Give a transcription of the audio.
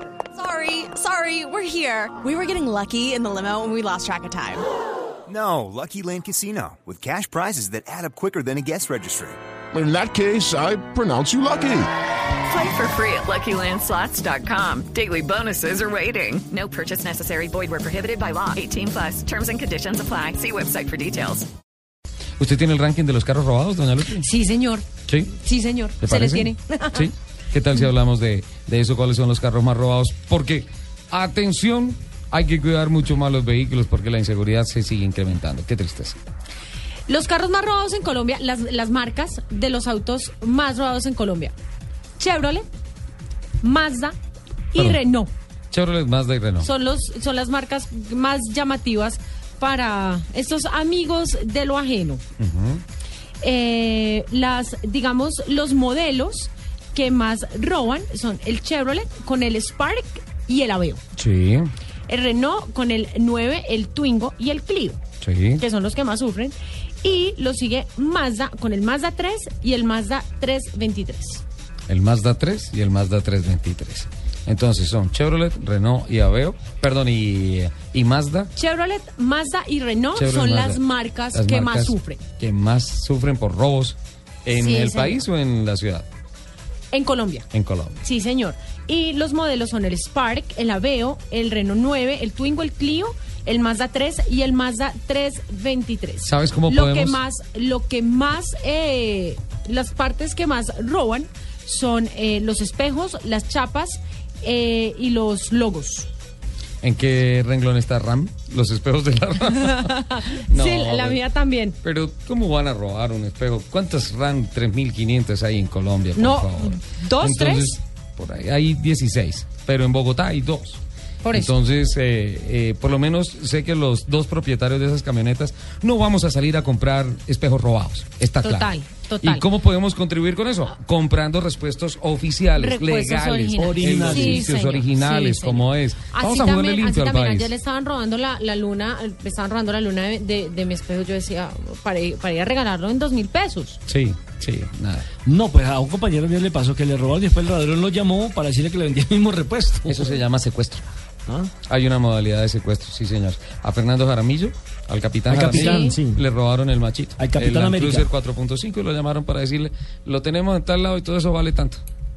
Sorry, sorry, we're here. We were getting lucky in the limo and we lost track of time. No, Lucky Land Casino, with cash prizes that add up quicker than a guest registry. In that case, I pronounce you lucky. Play for free at LuckyLandSlots.com. Daily bonuses are waiting. No purchase necessary. Void where prohibited by law. 18 plus. Terms and conditions apply. See website for details. ¿Usted tiene el ranking de los carros robados, doña Lupe? Sí, señor. Sí. Sí, señor. ¿Le Se les parece? tiene. Sí. ¿Qué tal si hablamos de, de eso? ¿Cuáles son los carros más robados? Porque, atención, hay que cuidar mucho más los vehículos porque la inseguridad se sigue incrementando. Qué tristeza. Los carros más robados en Colombia, las, las marcas de los autos más robados en Colombia. Chevrolet, Mazda y Perdón. Renault. Chevrolet Mazda y Renault. Son, los, son las marcas más llamativas para estos amigos de lo ajeno. Eh, las, digamos, los modelos que más roban son el Chevrolet con el Spark y el Aveo. Sí, El Renault con el 9, el Twingo y el Clio, sí. que son los que más sufren. Y lo sigue Mazda con el Mazda 3 y el Mazda 323. El Mazda 3 y el Mazda 323. Entonces son Chevrolet, Renault y Aveo. Perdón, y, y Mazda. Chevrolet, Mazda y Renault Chevrolet, son Mazda. las marcas Las que más marcas sufren. Que más sufren por robos en Sí, el señor. país o en la ciudad, En Colombia. en Colombia. Sí, señor. Y los modelos son el Spark, el Aveo, el Renault 9, el Twingo, el Clio, el Mazda 3 y el Mazda 323. ¿Sabes cómo lo podemos- Que más, lo que más, eh, las partes que más roban son eh, los espejos, las chapas eh, y los logos. ¿En qué renglón está RAM? Los espejos de la RAM. No, sí, la pero- mía también. Pero, ¿cómo van a robar un espejo? ¿Cuántas RAM 3500 hay en Colombia, por No, favor? ¿dos, Entonces, tres? Por ahí hay 16, pero en Bogotá hay dos. Por eso. Entonces, eh, eh, por lo menos sé que los dos propietarios de esas camionetas no vamos a salir a comprar espejos robados. Está claro. Total, total. ¿Y cómo podemos contribuir con eso? Comprando respuestos oficiales, Repuestos legales, originales. en los Sí, sitios señor. originales, Sí, señor. como es. Así Vamos a también, jugarle limpio así al también, país. Ayer le estaban robando la, la luna, le estaban robando la luna de, de- de mi espejo. Yo decía, para ir, para ir a regalarlo en dos mil pesos. Sí, sí, nada. No, pues a un compañero mío le pasó que le robaron y después el ladrón lo llamó para decirle que le vendía el mismo repuesto. Eso se llama secuestro. Ah. Hay una modalidad de secuestro, sí, señor. A Fernando Jaramillo, al capitán, Al capitán, Jaramillo, sí. le robaron el machito. Al capitán el Land América. Cruiser 4.5 y lo llamaron para decirle, lo tenemos en tal lado y todo eso vale tanto.